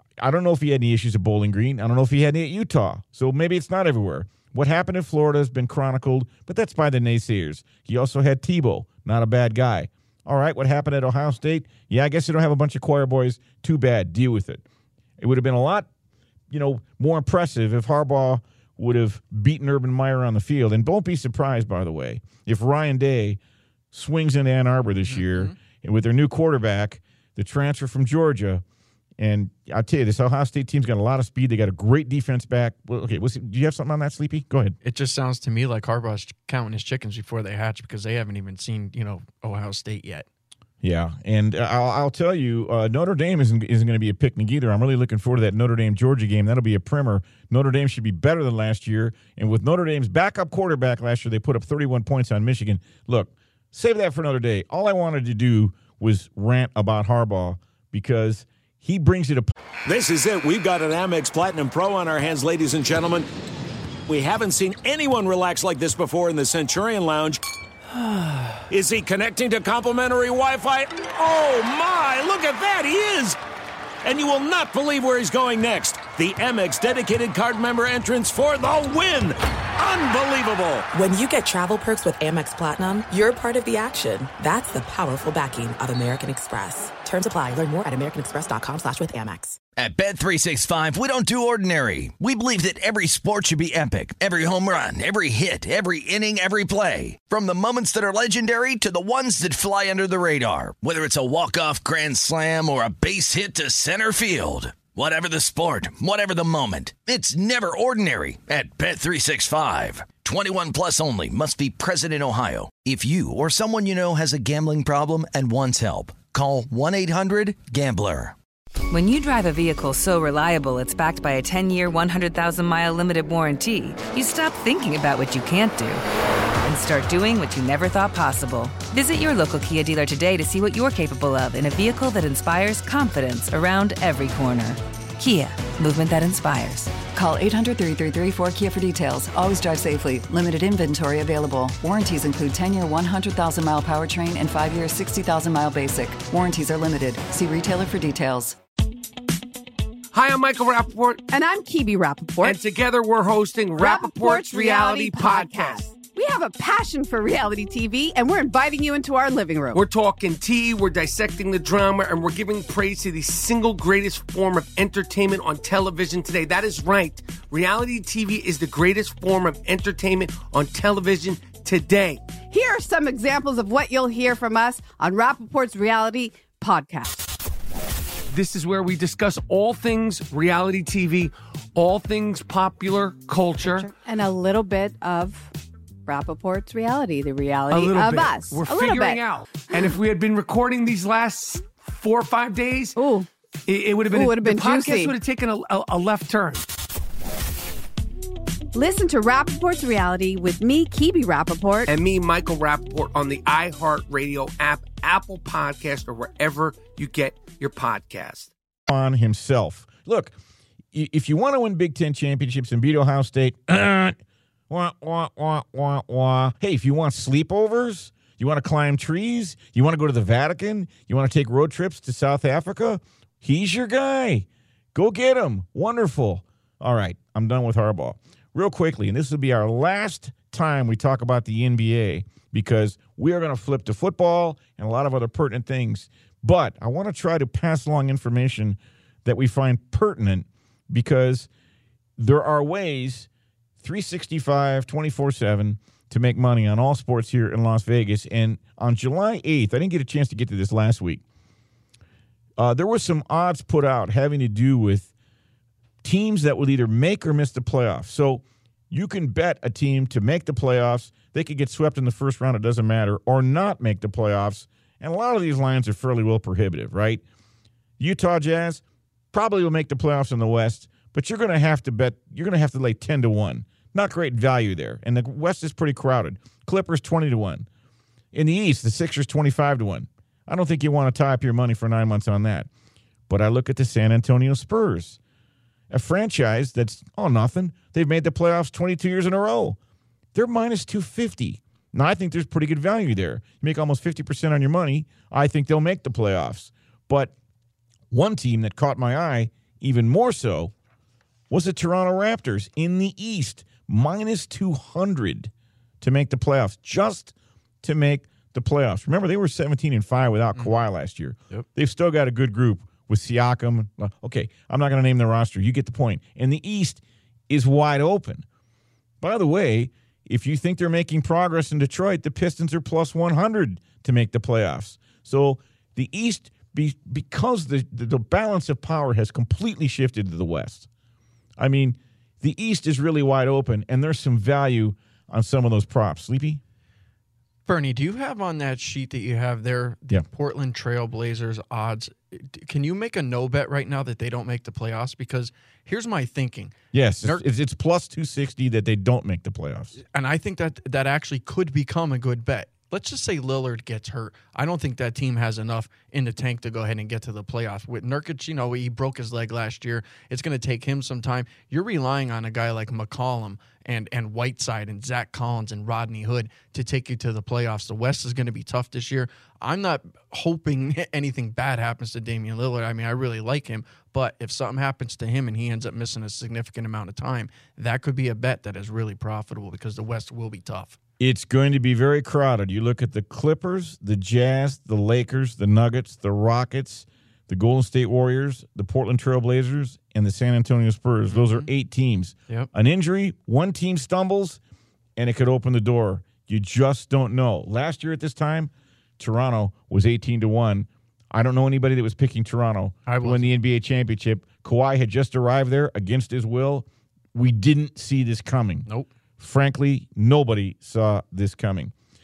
I don't know if he had any issues at Bowling Green. I don't know if he had any at Utah. So maybe it's not everywhere. What happened in Florida has been chronicled, but that's by the naysayers. He also had Tebow, not a bad guy. All right, what happened at Ohio State? Yeah, I guess you don't have a bunch of choir boys. Too bad. Deal with it. It would have been a lot, you know, more impressive if Harbaugh would have beaten Urban Meyer on the field. And don't be surprised, by the way, if Ryan Day swings into Ann Arbor this year and with their new quarterback, the transfer from Georgia, And I'll tell you, this Ohio State team's got a lot of speed. They got a great defense back. Well, okay, do you have something on that, Sleepy? Go ahead. It just sounds to me like Harbaugh's counting his chickens before they hatch because they haven't even seen, you know, Ohio State yet. Yeah, and I'll, I'll tell you, uh, Notre Dame isn't isn't going to be a picnic either. I'm really looking forward to that Notre Dame Georgia game. That'll be a primer. Notre Dame should be better than last year, and with Notre Dame's backup quarterback last year, they put up 31 points on Michigan. Look, save that for another day. All I wanted to do was rant about Harbaugh because he brings it up. This is it. We've got an Amex Platinum Pro on our hands, ladies and gentlemen. We haven't seen anyone relax like this before in the Centurion Lounge. Is he connecting to complimentary Wi Fi? Oh my, look at that, he is! And you will not believe where he's going next. The Amex dedicated card member entrance for the win! Unbelievable! When you get travel perks with Amex Platinum, you're part of the action. That's the powerful backing of American Express. Terms apply. Learn more at americanexpress.com slash with Amex. At Bet365, we don't do ordinary. We believe that every sport should be epic. Every home run, every hit, every inning, every play. From the moments that are legendary to the ones that fly under the radar. Whether it's a walk-off grand slam or a base hit to center field. Whatever the sport, whatever the moment. It's never ordinary at Bet365. 21 plus only must be present in Ohio. If you or someone you know has a gambling problem and wants help, call 1-800-GAMBLER. When you drive a vehicle so reliable it's backed by a 10 year, 100,000 mile limited warranty, you stop thinking about what you can't do and start doing what you never thought possible. Visit your local Kia dealer today to see what you're capable of in a vehicle that inspires confidence around every corner. Kia, movement that inspires. Call 800 333 4KIA for details. Always drive safely. Limited inventory available. Warranties include 10 year 100,000 mile powertrain and 5 year 60,000 mile basic. Warranties are limited. See retailer for details. Hi, I'm Michael Rapaport. And I'm Kibi Rapaport. And together we're hosting Rapaport's, Reality Podcast. We have a passion for reality TV, and we're inviting you into our living room. We're talking tea, we're dissecting the drama, and we're giving praise to the single greatest form of entertainment on television today. That is right. Reality TV is the greatest form of entertainment on television today. Here are some examples of what you'll hear from us on Rapaport's Reality Podcast. This is where we discuss all things reality TV, all things popular culture, and a little bit of Rapaport's reality, the reality of bit. us. We're a figuring out. And if we had been recording these last four or five days, Ooh. it, it would have been, Ooh, would have been the podcast juicy. would have taken a, a, a left turn. Listen to Rapaport's reality with me, Kibi Rapaport. And me, Michael Rapaport, on the iHeartRadio app, Apple Podcast, or wherever you get your podcast. On himself. Look, if you want to win Big Ten championships and beat Ohio State, wah, wah, wah, wah, wah. Hey, if you want sleepovers, you want to climb trees, you want to go to the Vatican, you want to take road trips to South Africa, he's your guy. Go get him. Wonderful. All right, I'm done with Harbaugh. Real quickly, and this will be our last time we talk about the NBA because we are going to flip to football and a lot of other pertinent things. But I want to try to pass along information that we find pertinent because there are ways 365 24 7 to make money on all sports here in Las Vegas. And on July 8th, I didn't get a chance to get to this last week. Uh, there were some odds put out having to do with teams that would either make or miss the playoffs. So you can bet a team to make the playoffs. They could get swept in the first round, it doesn't matter, or not make the playoffs. And a lot of these lines are fairly well prohibitive, right? Utah Jazz probably will make the playoffs in the West, but you're going to have to bet, you're going to have to lay 10 to 1. Not great value there. And the West is pretty crowded. Clippers 20 to 1. In the East, the Sixers 25 to 1. I don't think you want to tie up your money for nine months on that. But I look at the San Antonio Spurs, a franchise that's, oh, nothing. They've made the playoffs 22 years in a row. They're minus 250. Now, I think there's pretty good value there. You make almost 50% on your money. I think they'll make the playoffs. But one team that caught my eye even more so was the Toronto Raptors in the East, minus 200 to make the playoffs, just to make the playoffs. Remember, they were 17 and 5 without Kawhi last year. Yep. They've still got a good group with Siakam. Uh, Okay, I'm not going to name the roster. You get the point. And the East is wide open. By the way, if you think they're making progress in Detroit, the Pistons are plus 100 to make the playoffs. So the East be, because the, the balance of power has completely shifted to the West. I mean, the East is really wide open, and there's some value on some of those props. Sleepy? Bernie, do you have on that sheet that you have there the Yeah. Portland Trail Blazers odds? Can you make a no bet right now that they don't make the playoffs? Because here's my thinking. Yes, it's, it's plus 260 that they don't make the playoffs. and I think that that actually could become a good bet. Let's just say Lillard gets hurt. I don't think that team has enough in the tank to go ahead and get to the playoffs. With Nurkic, you know, he broke his leg last year. It's going to take him some time. You're relying on a guy like McCollum and and Whiteside and Zach Collins and Rodney Hood to take you to the playoffs. The West is going to be tough this year. I'm not hoping anything bad happens to Damian Lillard. I mean, I really like him, but if something happens to him and he ends up missing a significant amount of time, that could be a bet that is really profitable because the West will be tough. It's going to be very crowded. You look at the Clippers, the Jazz, the Lakers, the Nuggets, the Rockets, the Golden State Warriors, the Portland Trail Blazers, and the San Antonio Spurs. Those are mm-hmm. eight teams. Yep. An injury, one team stumbles, and it could open the door. You just don't know. Last year at this time, Toronto was 18 to 1. I don't know anybody that was picking Toronto I to win the NBA championship. Kawhi had just arrived there against his will. We didn't see this coming. Nope. Frankly, nobody saw this coming.